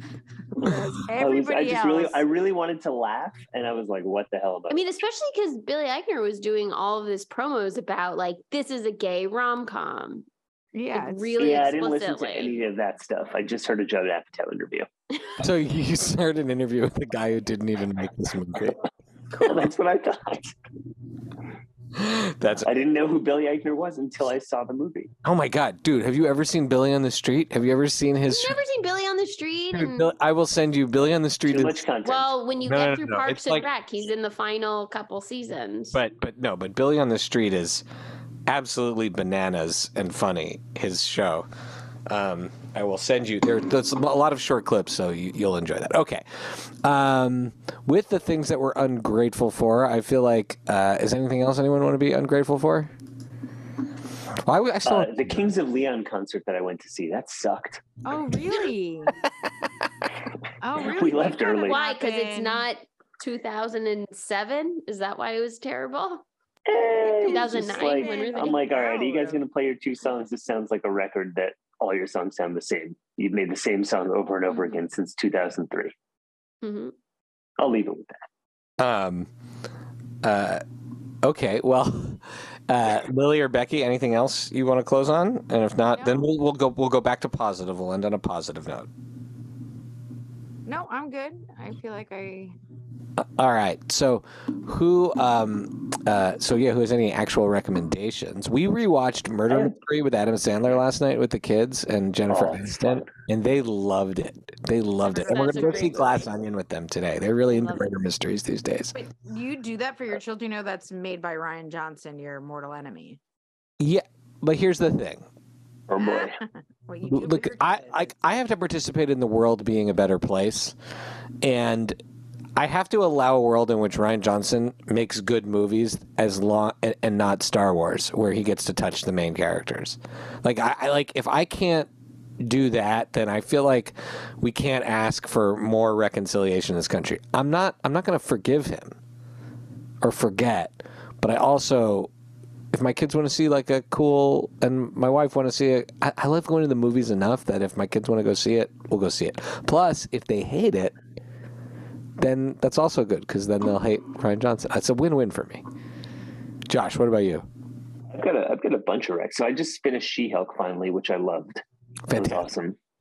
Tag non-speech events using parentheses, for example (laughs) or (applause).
Whereas (laughs) I, was, I just else. really I really wanted to laugh, and I was like, "What the hell?" About I mean, especially because Billy Eichner was doing all of this promos about like this is a gay rom com. Yeah, like, really yeah, I didn't listen to any of that stuff. I just heard a Judd Apatow interview. (laughs) so you heard an interview with the guy who didn't even make this movie. (laughs) Cool, that's what I thought. That's I didn't know who Billy Eichner was until I saw the movie. oh my god, dude! Have you ever seen Billy on the Street? Have you ever seen his? You've never seen Billy on the street? Dude, And, Bill- I will send you Billy on the Street. Too is- much content. well, when you No, get no, through no, Parks it's and like- Rec, he's in the final couple seasons. But but no, but Billy on the Street is absolutely bananas and funny. His show. Um, I will send you there. There's a lot of short clips, so you, you'll enjoy that. Okay. Um, with the things that we're ungrateful for, I feel like uh, is anything else anyone want to be ungrateful for? Well, I, I still uh, the Kings of Leon concert that I went to see that sucked. Oh really? (laughs) oh really? We left early. why? Because it's not 2007. Is that why it was terrible? Eh, it was just 2009, like- when were they? I'm like, all right, are you guys going to play your two songs? This sounds like a record that all your songs sound the same. You've made the same song over and over Mhm. again since 2003. Mm-hmm. I'll leave it with that. Um, uh, okay, well, (laughs) uh, Lily or Becky, anything else you want to close on? And if not, then we'll, we'll go we'll go back to positive. We'll end on a positive note. No, I'm good. I feel like I. All right. So, who? Um. Uh. So yeah. Who has any actual recommendations? We rewatched Murder I- Mystery with Adam Sandler last night with the kids and Jennifer Oh, Aniston, and they loved it. They loved it. And we're gonna go see Glass movie. Onion with them today. They're really into Love it. murder mysteries these days. Wait, you do that for your children? You know that's made by Rian Johnson, your mortal enemy. Yeah. But here's the thing. Oh boy. (laughs) what you do with Look, I, kids. I I have to participate in the world being a better place, and I have to allow a world in which Rian Johnson makes good movies as long and, and not Star Wars, where he gets to touch the main characters. Like I, I like if I can't do that, then I feel like we can't ask for more reconciliation in this country. I'm not I'm not going to forgive him or forget, but I also if my kids want to see like a cool and my wife want to see it I, I love going to the movies enough that if my kids want to go see it we'll go see it plus if they hate it then that's also good because then they'll hate Rian Johnson. It's a win-win for me. Josh, what about you? I've got a I've got a bunch of recs. So I just finished She-Hulk finally, which I loved. Fantastic, awesome.